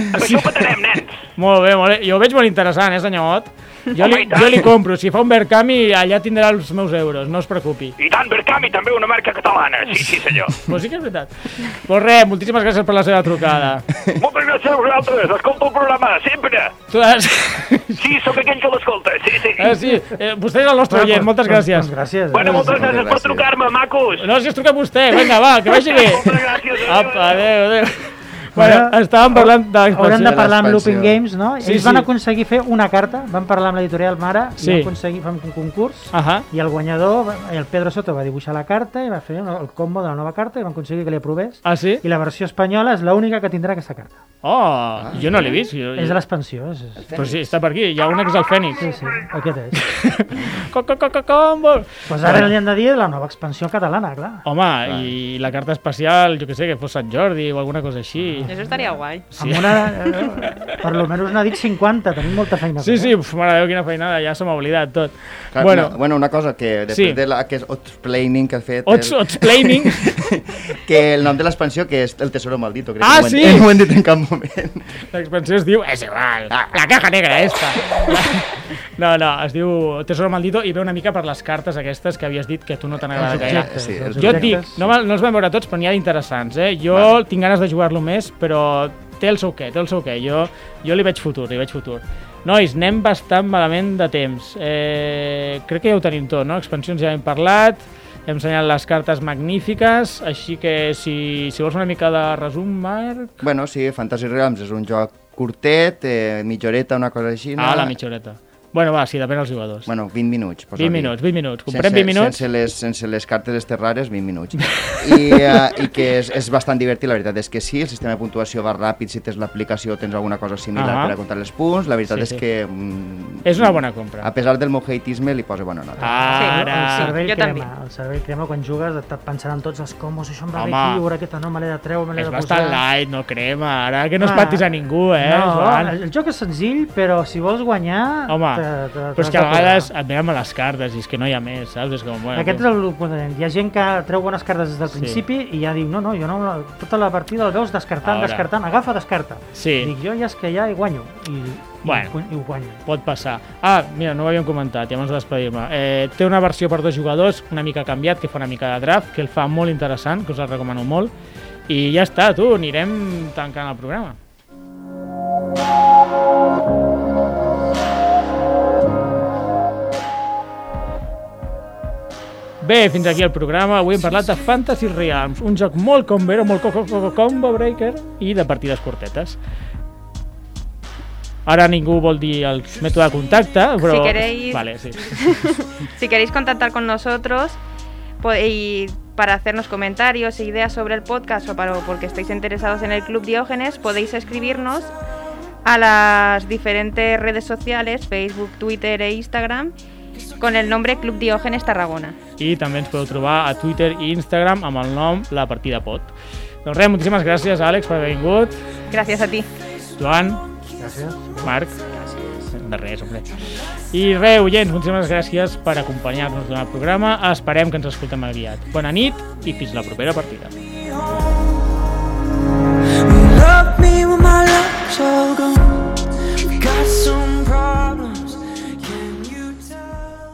Això ho patarem, nens. Molt bé, molt bé. Jo ho veig molt interessant, eh, senyor Ot? Jo Home, li, i tant. jo li compro. Si fa un Verkami, allà tindrà els meus euros, no es preocupi. I tant, Berkami, també una marca catalana. Sí, sí, senyor. Però sí que és veritat. Doncs res, moltíssimes gràcies per la seva trucada. Moltes gràcies a vosaltres. Escolto el programa, sempre. Tu has... Sí, sóc aquell que l'escolta. Sí, sí. Ah, sí. Eh, vostè és el nostre Bueno, oient, moltes doncs- gràcies. doncs Gràcies. Bueno, moltes Moltes gràcies per gràcies. trucar-me, macos. No, si es truca vostè, vinga, va, que vagi bé. Moltes gràcies, adéu, Apa, adéu. adéu, adéu. Bueno, estàvem parlant de Hauran l'expansió. de parlar amb L'expansió. Looping Games, no? Sí, Ells van sí. aconseguir fer una carta, van parlar amb l'editorial Mare, Sí. Ah. i van aconseguir fer un concurs, Ahà. i el guanyador, va- el Pedro Soto, va dibuixar la carta i va fer el combo de la nova carta i van aconseguir que li aprovés. Ah, sí? I la versió espanyola és l'única que tindrà aquesta carta. Oh, jo no l'he vist. Jo, És de l'expansió. És, és... Però sí, està per aquí. Hi ha una que és el Fènix. Sí, sí, aquest és. Co, co, co, co, combo. pues ara li han de dir la nova expansió catalana, clar. Home, i la carta especial, jo que sé, que fos Sant Jordi o alguna cosa així. Eso estaría guay. Sí. Amb una, eh, per lo menys n'ha dit 50, tenim molta feina. a Sí, fer. sí, uf, mare de Déu, quina feinada, ja se m'ha oblidat tot. Clar, bueno, una, bueno, una cosa que després Sí. sí. de la, aquest outplaining que ha fet ots, el, ots planning. que el nom de l'expansió que és el Tesoro Maldito crec Ah, que ho, sí? hem, ho hem dit en cap moment L'expansió es diu... És igual, la caja negra esta. No, no, es diu Tesoro Maldito i ve una mica per les cartes aquestes que havies dit que a tu no t'han agradat gaire. Objectes, Sí, els els Jo et dic, objectes. no, me'l- no els vam veure tots, però n'hi ha d'interessants, eh? Jo Vale. tinc ganes de jugar-lo més, però té el seu què, té el seu què. Jo, jo li veig futur, li veig futur. Nois, anem bastant malament de temps. Eh, crec que ja ho tenim tot, no? Expansions ja hem parlat, hem ensenyat les cartes magnífiques, així que si, si vols una mica de resum, Marc... bueno, sí, Fantasy Realms és un joc curtet, eh, mitjoreta, una cosa així no? Ah, la mitjoreta. Bueno, va, sí, depèn dels jugadors. bueno, 20 minuts posa-li. 20 minuts, 20 minuts. Comprem 20 minuts. Sense les, sense les cartes esterrares, 20 minuts. I, uh, i que és, és bastant divertit, la veritat és que sí, el sistema de puntuació va ràpid, si tens l'aplicació tens alguna cosa similar Ahà. per a comptar els punts, la veritat Sí, sí, és sí. que... Mm, És una bona compra. A pesar del mojitisme, li posa bona nota. Ara... El cervell Jo crema, també. el cervell crema quan jugues et pensaran tots els combos, això em va Home. bé aquí, ara aquesta no, me l'he de treure, me l'he És de posar... bastant light, no crema. Ara que no Va. espantis a ningú, eh, no, Joan. el, el joc és senzill, però si vols guanyar... Home, te- te- però és t'has que a de posar. vegades et venen a les cartes i és que no hi ha més, saps? És com, bueno, Aquest és tu- el component. Hi ha gent que treu bones cartes des del principi i ja diu, no, no, jo no, la- tota la partida el veus descartant, Ara. descartant, agafa, descarta. Sí. Dic, jo ja és que ja hi guanyo. I, Bueno. i, i ho guanyo. Pot passar. Ah, mira, no ho havíem comentat, i abans de despedir-me. Eh, té una versió per dos jugadors, una mica canviat, que fa una mica de draft, que el fa molt interessant, que us el recomano molt. I ja està, tu, anirem tancant el programa. Bé, fins aquí el programa. Avui hem parlat de Fantasy Realms, un joc molt combero, molt co co- co- combo breaker i de partides cortetes. Ara ningú vol dir el mètode de contacte, però... queréis- Vale, sí. Si queréis contactar con nosotros po- y para hacernos comentarios e ideas sobre el podcast o para, o porque estáis interesados en el Club Diógenes, podéis escribirnos a las diferentes redes sociales, Facebook, Twitter e Instagram, con el nombre Club Diógenes Tarragona. i també ens podeu trobar a Twitter i Instagram amb el nom La Partida Pot. Doncs res, moltíssimes gràcies, Àlex, per haver vingut. Gracias a ti. Joan, Gràcies. Marc, de res, hombre. I res, oients, moltíssimes gràcies per acompanyar-nos durant el programa. Esperem que ens escoltem aviat. Bona nit i fins la propera partida. Love me when my love's all gone. Got some problems. Can you tell?